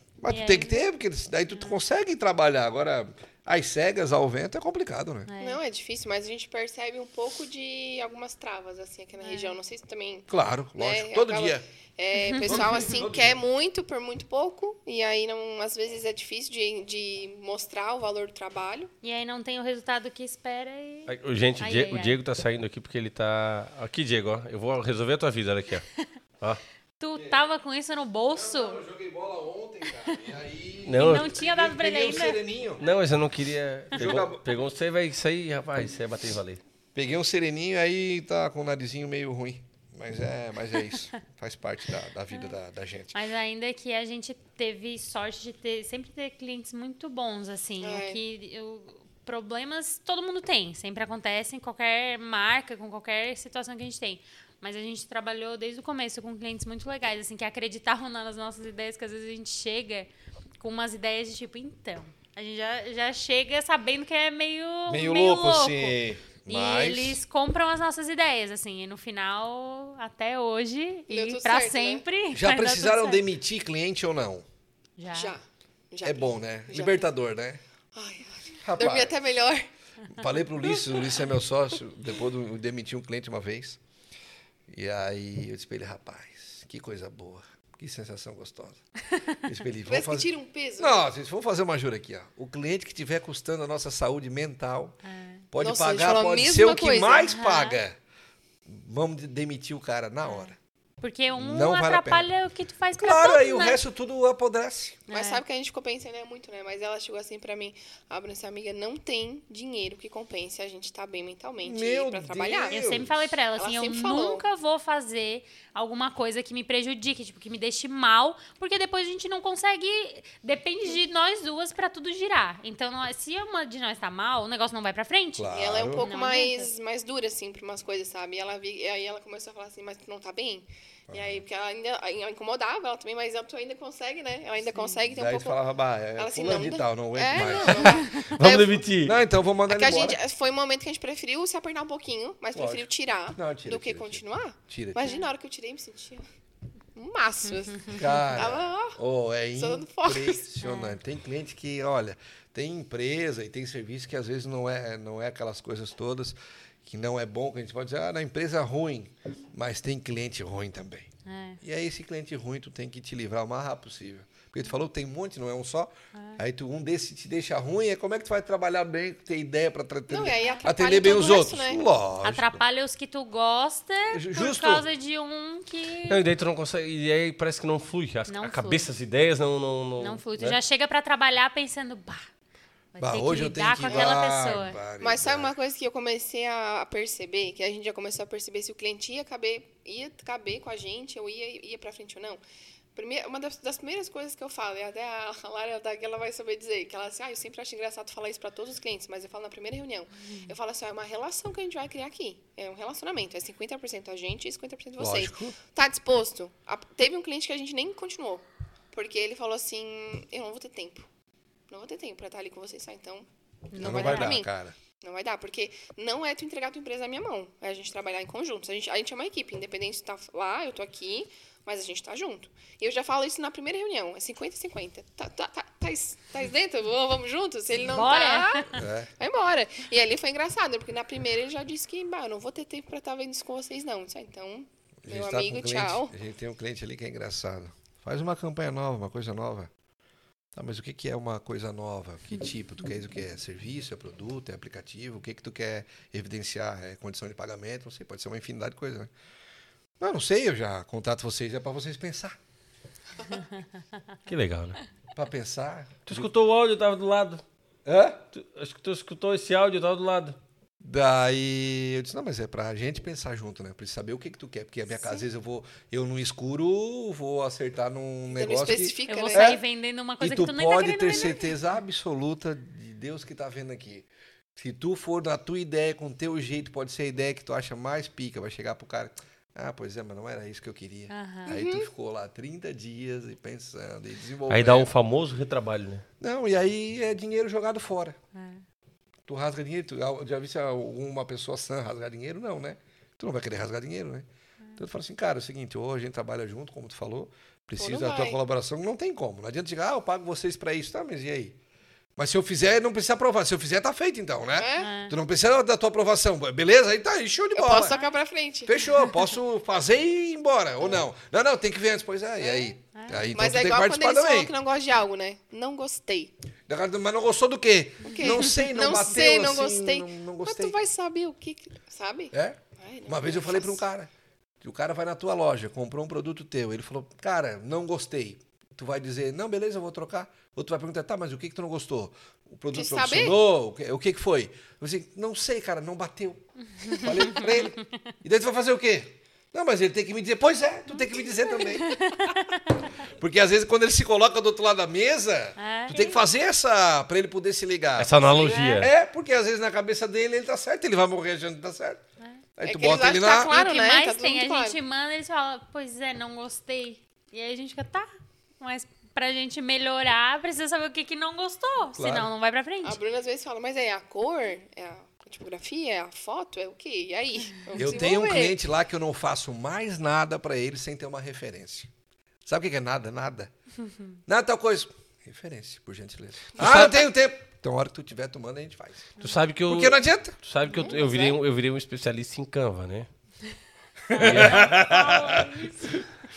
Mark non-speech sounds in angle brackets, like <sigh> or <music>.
Mas E tu aí? Ah. tem que ter, porque eles- daí tu, tu consegue trabalhar. Agora, as cegas ao vento é complicado, né? Não, é difícil, mas a gente percebe um pouco de algumas travas, assim, aqui na região. Não sei se também. Claro, né, lógico. Todo acaba- dia. É, o pessoal, assim, quer muito por muito pouco. E aí, não, às vezes, é difícil de, de mostrar o valor do trabalho. E aí não tem o resultado que espera e. Ai, ô, Gente, o Ai, Die- ai, o ai. Diego tá saindo aqui porque ele tá. Aqui, Diego, ó. Eu vou resolver a tua vida, olha aqui, ó. Ó. é. Tu tava com isso no bolso? joguei bola ontem, cara. E aí. um E Não, não tinha dado pra ele ainda. sereninho. não, mas eu não queria. Pegou, Joga- pegou um você vai sair, rapaz. Você vai bater e valer. Peguei um sereninho aí tá com o narizinho meio ruim. Mas é, mas é <laughs> isso. Faz parte da, da vida da, da gente. Mas ainda que a gente teve sorte de ter, sempre ter clientes muito bons, assim. É. o Que eu- problemas todo mundo tem, sempre acontecem, qualquer marca, com qualquer situação que a gente tem. Mas a gente trabalhou desde o começo com clientes muito legais, assim, que acreditavam nas nossas ideias, que às vezes a gente chega com umas ideias de tipo, então. A gente já, já chega sabendo que é meio. Meio, louco, assim. E Mas. eles compram as nossas ideias, assim, e no final, até hoje, Deu e tudo pra certo, né? sempre. Já <laughs> vai dar tudo precisaram certo. demitir cliente ou não? Já. Já. já é bom, né? Tá Já. Libertador, né? Ai, ai. Rapaz, Dormi até melhor. falei pro Ulisses, o Ulisses é meu sócio, depois do- eu demiti um cliente uma vez. E aí eu disse pra ele, rapaz, que coisa boa, que sensação gostosa. Eu disse pra ele, vamos Parece que fazer... tira um peso. Não, gente, vamos fazer uma jura aqui, ó. O cliente que estiver custando a nossa saúde mental pode É. Nossa, eu ia falar pagar, a pode mesma ser o que coisa. mais Aham. paga. Vamos de- demitir o cara É. na hora. Porque um Não vale a atrapalha o que tu faz pra Claro, todo, aí o né? resto tudo apodrece. Mas É. sabe que a gente ficou pensando é muito, né? Mas ela chegou assim pra mim, Abra, essa amiga não tem dinheiro que compense a gente tá bem mentalmente Meu pra trabalhar. né? Deus. Eu sempre falei pra ela, Ela assim, eu sempre falou. nunca vou fazer alguma coisa que me prejudique, tipo, que me deixe mal, porque depois a gente não consegue, depende de nós duas pra tudo girar. Então, nós- se uma de nós tá mal, o negócio não vai pra frente. Claro. E ela é um pouco Não mais, mais dura, assim, pra umas coisas, sabe? E ela vi, e aí ela começou a falar assim, mas tu não tá bem? E aí, porque ela ainda ela incomodava ela também, mas ela tu ainda consegue, né? Ela ainda consegue ter um Daí tu pouco. falava, bah, é Ela assim, fulano não de dá- tal, não aguento é, mais. <laughs> não, não dá. Vamos É, demitir. Não, então vou mandar É que ele a embora. gente, foi um momento que a gente preferiu se apertar um pouquinho, mas Lógico. preferiu tirar Não, tira, do que tira, tira. continuar. Tira, tira. Imagina a hora que eu tirei, me sentia um maço. assim. Cara, Ela, oh, é só dando força. impressionante. Tem cliente que, olha, tem empresa e tem serviço que às vezes não é, não é aquelas coisas todas que não é bom, que a gente pode dizer, ah, na empresa é ruim, mas tem cliente ruim também. É. E aí esse cliente ruim tu tem que te livrar o mais rápido possível. Porque tu falou que tem um monte, não é um só. Aí tu um desse te deixa ruim, aí como é que tu vai trabalhar bem, ter ideia para atender, Não, e aí atrapalha atender bem todo os o resto, outros? né? Lógico. Atrapalha os que tu gosta Ju- por justo. É causa de um que Não, e daí tu não consegue. E aí parece que não flui. A, a Não flui. cabeça, as ideias não. Não, não, não flui. Tu né? já chega pra trabalhar pensando, bah, vai Bah, ter hoje que eu tenho lidar que com aquela pessoa. Barbaridade. Mas sabe uma coisa que eu comecei a perceber, que a gente já começou a perceber se o cliente ia caber, ia caber com a gente, eu ia, ia pra frente ou não. Primeira, uma das, das primeiras coisas que eu falo, e até a Lara daqui ela vai saber dizer, que ela assim, ah, eu sempre acho engraçado falar isso pra todos os clientes, mas eu falo na primeira reunião. Eu falo assim, ó, é uma relação que a gente vai criar aqui. É um relacionamento, é 50% a gente e 50% vocês. Lógico. Tá disposto? A- teve um cliente que a gente nem continuou, porque ele falou assim, eu não vou ter tempo. Não vou ter tempo pra estar ali com vocês, só então não, vai, dar pra mim. cara. Não vai dar, porque não é tu entregar a tua empresa na minha mão. É a gente trabalhar em conjunto. A gente, a gente é uma equipe, independente se tá lá, eu tô aqui, mas a gente tá junto. E eu já falo isso na primeira reunião, é 50 e 50. Tá, tá, tá, tá, tá dentro? Vamos vamos juntos? Se ele não Bora. tá, É. vai embora. E ali foi engraçado, porque na primeira ele já disse que, bah, eu não vou ter tempo pra estar vendo isso com vocês, não. Eu disse, "Ah, Então, A gente meu tá amigo, com um cliente- tchau. A gente tem um cliente ali que é engraçado. Faz uma campanha nova, uma coisa nova. Tá, mas o que, que é uma coisa nova? Que tipo? Tu quer o que é? Serviço, é produto, é aplicativo? O que, que tu quer evidenciar? É condição de pagamento? Não sei, pode ser uma infinidade de coisa, né? Não, não sei, eu já contato vocês, é pra vocês pensar. Que legal, né? <laughs> Pra pensar. Tu escutou o áudio, eu tava do lado. Hã? Tu- acho que tu escutou esse áudio, eu tava do lado. Daí eu disse, não, mas é pra gente pensar junto, né? Pra gente saber o que que tu quer. Porque a minha casa, às vezes, eu vou... Eu no escuro vou acertar num Você não negócio que- especifica, Eu vou né? sair É. vendendo uma E coisa tu que tu nem tá pode querendo ter vender. certeza absoluta de Deus que tá vendo aqui. Se tu for na tua ideia, com o teu jeito, pode ser a ideia que tu acha mais pica. Vai chegar pro cara... Ah, pois é, mas não era isso que eu queria. Aham. Aí tu ficou lá 30 dias e pensando e desenvolvendo. Aí dá um famoso retrabalho, né? Não, e aí é dinheiro jogado fora. É. Tu rasga dinheiro, tu já- já viste alguma pessoa sã rasgar dinheiro? Não, né? Tu não vai querer rasgar dinheiro, né? Então tu fala assim, cara, é o seguinte, ou a gente trabalha junto, como tu falou, Ou preciso não da tua vai. colaboração, não tem como. Não adianta chegar, ah, eu pago vocês pra isso, tá, mas e aí? Mas se eu fizer, não precisa aprovar. Se eu fizer, tá feito então, né? É. Tu não precisa da tua aprovação. Beleza? Aí tá, aí show de Eu bola. posso tocar pra frente. Fechou, posso fazer e ir embora, <laughs> ou não. Não, não, tem que ver antes. Pois é, e aí? aí então Mas tu é tem que igual quando participar eles também. falam que não gostam de algo, né? Não gostei. Da cara, Mas não gostou do quê? quê? Não sei, não, <laughs> Não bateu sei, não assim, gostei. Não, não Mas gostei. tu vai saber o que... que- Sabe? É? Ai, não, Uma vez eu falei pra um cara, que o cara vai na tua loja, comprou um produto teu, ele falou, cara, não gostei. Tu vai dizer, não, beleza, eu vou trocar. Outro vai perguntar, tá, mas o que que tu não gostou? O produto De não saber? funcionou? O que, o que que foi? Eu falei assim, não sei, cara, não bateu. Falei pra ele. E daí tu vai fazer o quê? Não, mas ele tem que me dizer, pois é, tu tem que me dizer também. Porque às vezes quando ele se coloca do outro lado da mesa, É. tu tem que fazer essa, pra ele poder se ligar. Essa analogia. Ah, É, porque às vezes na cabeça dele ele tá certo, ele vai morrer achando que tá certo. Aí É tu que eles bota ele acham que lá. tá Claro, e o que né? Tá mais tudo tem? muito A claro. gente manda, eles falam, pois é, não gostei. E aí a gente fica, tá, mas pra gente melhorar, precisa saber o que, que não gostou. Senão não vai pra frente. A Bruna às vezes fala, mas é a cor? É a tipografia? É a foto? É o quê? E aí? Vamos Eu tenho um desenvolver. cliente lá que eu não faço mais nada pra ele sem ter uma referência. Sabe o que que é nada? <laughs> Nada. Nada tal coisa. Referência, por gentileza. Ah, não sabe- tenho tempo. Então, a hora que tu tiver tomando, a gente faz. Tu sabe que eu. Porque não é. adianta. Tu sabe que eu, eu, virei um, eu virei um especialista em Canva, né?